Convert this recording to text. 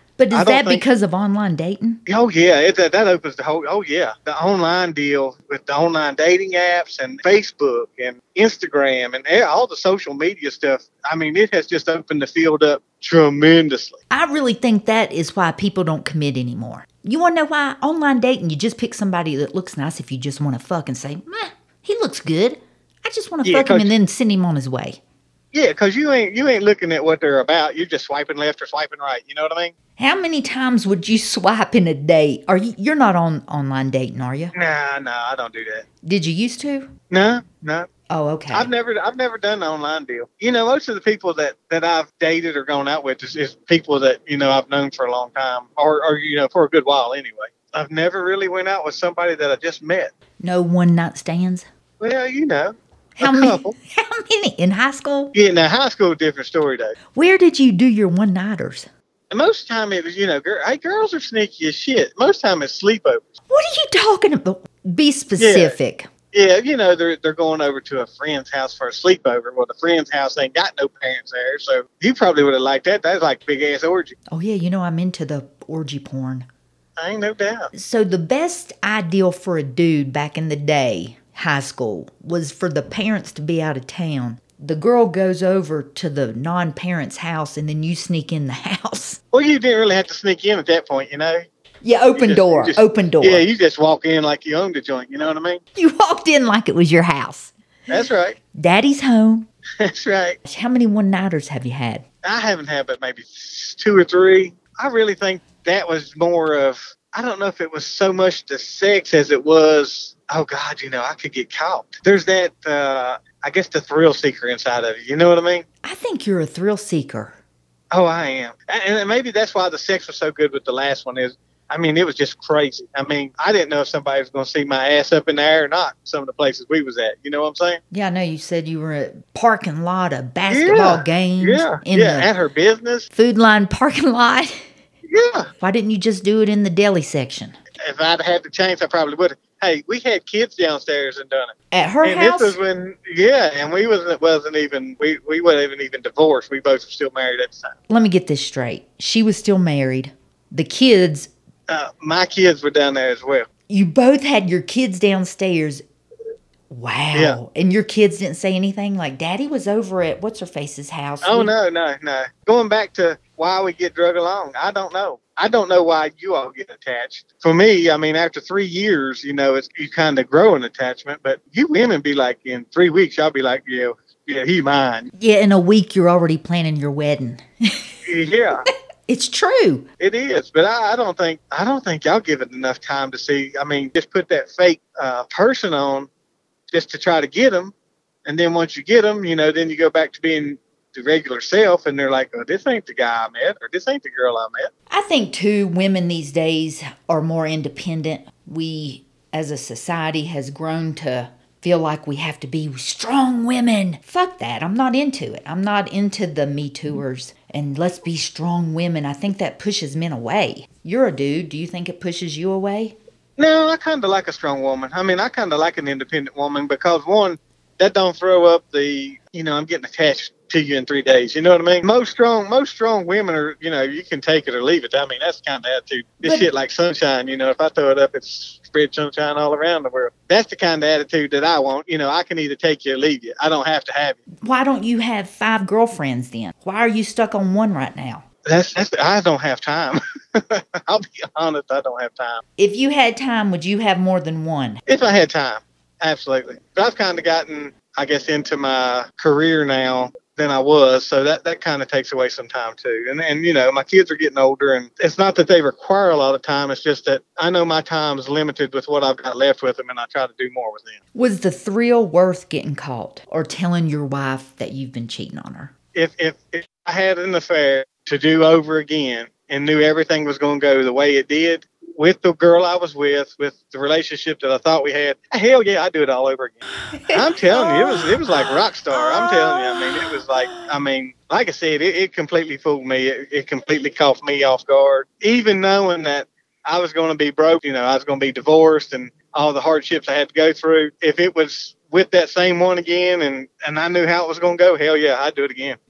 But I is don't that think- because of online dating? Oh yeah, it, that, that opens the whole. Oh yeah, the online deal with the online dating apps and Facebook and Instagram and a- all the social media stuff. I mean, it has just opened the field up tremendously. I really think that is why people don't commit anymore. You want to know why? Online dating, you just pick somebody that looks nice if you just want to fuck and say, Meh, he looks good. I just want to Yeah, fuck him coach. and then send him on his way. Yeah, 'cause you ain't you ain't looking at what they're about. You're just swiping left or swiping right. You know what I mean? How many times would you swipe in a date? Are you, you're not on online dating, are you? Nah, nah, I don't do that. Did you used to? No, no, Oh, okay. I've never I've never done an online deal. You know, most of the people that that I've dated or gone out with is, is people that you know I've known for a long time or or you know for a good while anyway. I've never really went out with somebody that I just met. No one night stands. Well, you know, How a many? couple. How many in high school? Yeah, now high school different story though. Where did you do your one nighters? And most of the time it was you know, girl, hey, girls are sneaky as shit. Most time it's sleepovers. What are you talking about? Be specific. Yeah, you know, they're they're going over to a friend's house for a sleepover. Well, the friend's house ain't got no parents there, so you probably would have liked that. That's like big ass orgy. Oh yeah, you know I'm into the orgy porn. I ain't no doubt. So the best ideal for a dude back in the day, high school, was for the parents to be out of town. The girl goes over to the non-parents' house, and then you sneak in the house. Well, you didn't really have to sneak in at that point, you know. Yeah, open just- door, you just- open door. Yeah, you just walk in like you owned the joint. You know what I mean? you walked in like it was your house. That's right. Daddy's home. That's right. How many one-nighters have you had? I haven't had but maybe two or three. I really think that was more of I don't know if it was so much the sex as it was. Oh God, you know I could get caught. There's that. uh I guess the thrill seeker inside of you. You know what I mean? I think you're a thrill seeker. Oh, I am, and and maybe that's why the sex was so good with the last one. Is I mean, it was just crazy. I mean, I didn't know if somebody was going to see my ass up in the air or not. Some of the places we was at, you know what I'm saying? Yeah, I know you said you were at parking lot of basketball Yeah, games Yeah, in yeah, the at her business. food line parking lot. Yeah, Why didn't you just do it in the deli section? if I'd had the chance, I probably would. Hey, we had kids downstairs and done it, At her and house? this was when yeah, and we wasn't wasn't even we we wasn't even divorced. We both were still married at the time. Let me get this straight. She was still married. The kids, Uh, my kids were down there as well. you both had your kids downstairs. Wow. Yeah. And your kids didn't say anything like daddy was over at what's her face's house. Oh We- no, no, no. Going back to why we get drug along, I don't know. I don't know why you all get attached. For me, I mean, after three years, you know, it's you kind of grow an attachment. But you women be like, in three weeks, y'all be like, yeah, yeah, he mine. Yeah, in a week you're already planning your wedding. Yeah, It's true. it is. But I, I don't think I don't think y'all give it enough time to see. I mean, just put that fake uh, person on just to try to get them, and then once you get them, you know, then you go back to being the regular self, and they're like, oh, this ain't the guy I met, or this ain't the girl I met. I think too, women these days are more independent. We, as a society, has grown to feel like we have to be strong women. Fuck that. I'm not into it. I'm not into the Me Tooers and let's be strong women. I think that pushes men away. You're a dude. Do you think it pushes you away? No, I kind of like a strong woman. I mean, I kind of like an independent woman because one, that don't throw up the you know I'm getting attached to you in three days. You know what I mean? Most strong, most strong women are, you know, you can take it or leave it. I mean, that's the kind of attitude. This But- shit like sunshine. You know, if I throw it up, it's spread sunshine all around the world. That's the kind of attitude that I want. You know, I can either take you or leave you. I don't have to have you. Why don't you have five girlfriends then? Why are you stuck on one right now? That's that's. I don't have time. I'll be honest. I don't have time. If you had time, would you have more than one? If I had time, absolutely. But I've kind of gotten, I guess, into my career now than I was, so that that kind of takes away some time too. And and you know, my kids are getting older, and it's not that they require a lot of time. It's just that I know my time is limited with what I've got left with them, and I try to do more with them. Was the thrill worth getting caught or telling your wife that you've been cheating on her? If if, if I had an affair to do over again and knew everything was going to go the way it did. With the girl I was with, with the relationship that I thought we had, hell yeah, I'd do it all over again. I'm telling you, it was it was like rock star. I'm telling you, I mean, it was like I mean, like I said, it, it completely fooled me. It, it completely caught me off guard. Even knowing that I was going to be broke, you know, I was going to be divorced and all the hardships I had to go through. If it was with that same one again, and and I knew how it was going to go, hell yeah, I'd do it again.